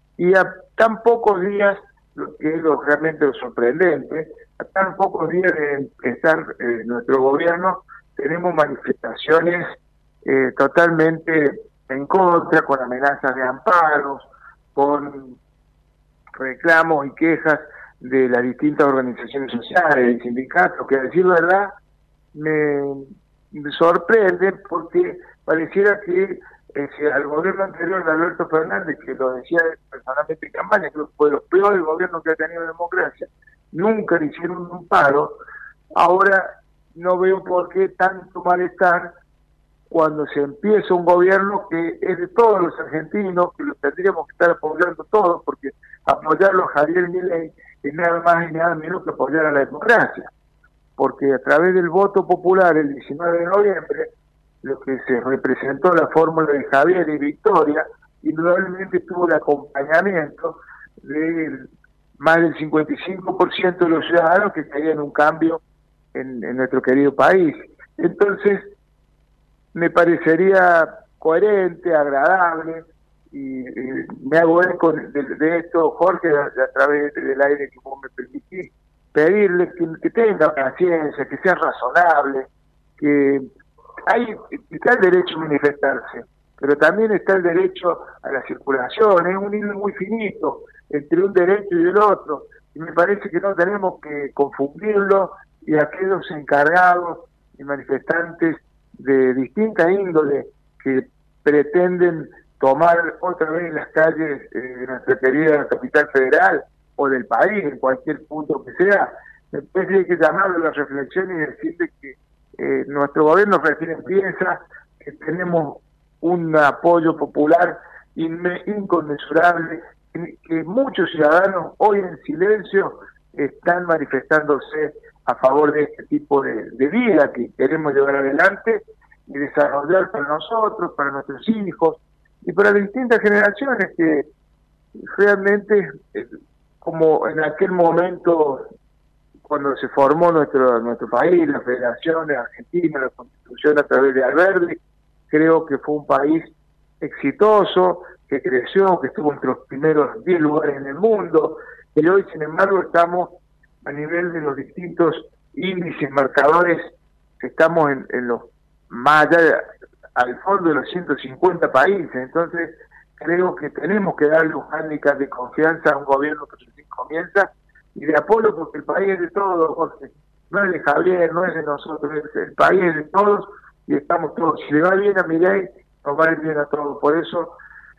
y a tan pocos días, lo que es lo realmente sorprendente, a tan pocos días de estar eh, nuestro gobierno, tenemos manifestaciones eh, totalmente en contra, con amenazas de amparos, con reclamos y quejas de las distintas organizaciones sociales, y sindicatos, que a decir verdad me, sorprende porque pareciera que eh, al gobierno anterior de Alberto Fernández, que lo decía personalmente en campaña, que fue los peores gobiernos que ha tenido democracia, nunca le hicieron un paro, ahora no veo por qué tanto malestar cuando se empieza un gobierno que es de todos los argentinos, que lo tendríamos que estar apoyando todos, porque apoyarlo a Javier Milei es nada más y nada menos que apoyar a la democracia, porque a través del voto popular el 19 de noviembre, lo que se representó la fórmula de Javier y Victoria, indudablemente tuvo el acompañamiento de más del 55% de los ciudadanos que querían un cambio en, en nuestro querido país. Entonces, me parecería coherente, agradable, y, me hago eco de, esto, Jorge, a, través del aire que vos me permitís, pedirle que, tenga paciencia, que sea razonable, que hay está el derecho a manifestarse, pero también está el derecho a la circulación, es un hilo muy finito entre un derecho y el otro, y me parece que no tenemos que confundirlo y aquellos encargados y manifestantes de distinta índole que pretenden tomar otra vez las calles eh, de nuestra querida capital federal o del país, en cualquier punto que sea, me parece que hay que llamarlo a la reflexión y decirle que eh, nuestro gobierno recién piensa que tenemos un apoyo popular inconmensurable, que muchos ciudadanos hoy en silencio están manifestándose a favor de este tipo de, vida que queremos llevar adelante y desarrollar para nosotros, para nuestros hijos y para las distintas generaciones que realmente, eh, como en aquel momento cuando se formó nuestro nuestro país, la Federación Argentina, la Constitución a través de Alberti, creo que fue un país exitoso, que creció, que estuvo entre los primeros 10 lugares en el mundo, y hoy, sin embargo, estamos a nivel de los distintos índices, marcadores, estamos en, los más allá, al fondo de los 150 países. Entonces, creo que tenemos que darle un hándicap de confianza a un gobierno que comienza y de apoyo porque el país es de todos, Jorge. No es de Javier, no es de nosotros, el país es de todos y estamos todos. Si le va bien a Miguel, nos va bien a todos. Por eso,